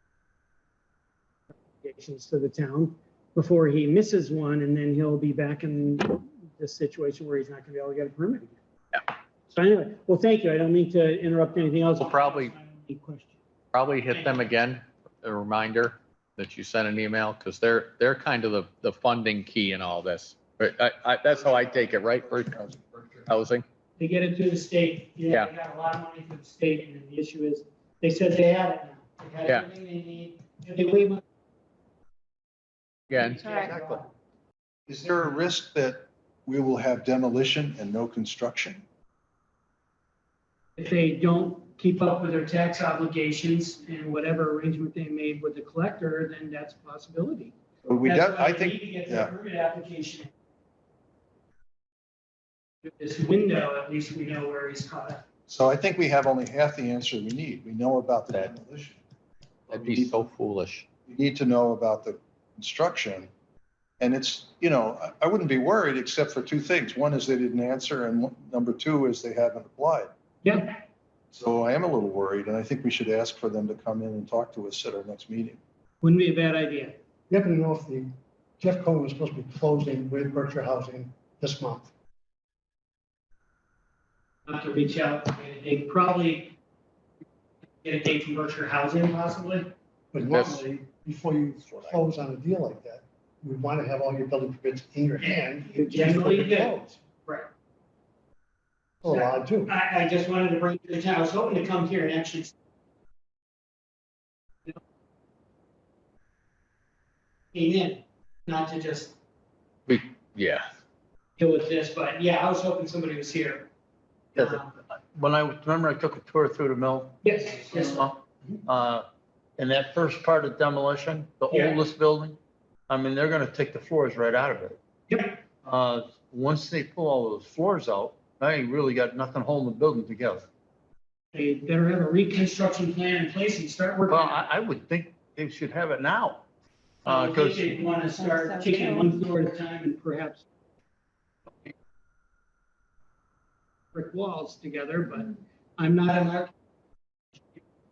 get recommendations To the town before he misses one, and then he'll be back in this situation where he's not gonna be able to get a permit again. So anyway, well, thank you. I don't mean to interrupt anything else. We'll probably- Any questions? Probably hit them again, a reminder that you sent an email, because they're, they're kind of the, the funding key in all this. But I, I, that's how I take it, right, for housing? They get it through the state. You know, They got a lot of money through the state, and then the issue is, they said they had it now. They had Yeah. everything they need. If they wait one- Again, Exactly. is there a risk that we will have demolition and no construction? If they don't keep up with their tax obligations and whatever arrangement they made with the collector, then that's a possibility. But We, That's def- why I they think, need to get the yeah. permit application. This window, at least we know where he's caught. so I think we have only half the answer we need. We know about the That- demolition. that'd be so foolish. We need to know about the construction. And it's, you know, I, I wouldn't be worried except for two things. One is they didn't answer and one- number two is they haven't applied. Yeah. So I am a little worried and I think we should ask for them to come in and talk to us at our next meeting. Wouldn't be a bad idea. You're not gonna know if the, Jeff Cohen was supposed to be closing with Berkshire Housing this month. not to reach out, and get a date, probably get a date from Berkshire Housing possibly. But Yes. normally, before you close on a deal like that, you want to have all your building permits in your hand. You generally do. It's Right. allowed to. I, I just wanted to bring to the town, I was hoping to come here and actually. Came in, not to just Yeah. deal with this, but yeah, I was hoping somebody was here. Yes. Um, when I, remember I took a tour through the mill. Yes, yes, Uh, And that first part of demolition, the Yeah. oldest building, I mean, they're gonna take the floors right out of it. Yep. Uh, Once they pull all those floors out, now you really got nothing holding the building together. they better have a reconstruction plan in place and start working. Well, on it. I, I would think they should have it now. I Uh, think 'cause- they want to start kicking one floor at a time and perhaps brick walls together, but I'm not an architect.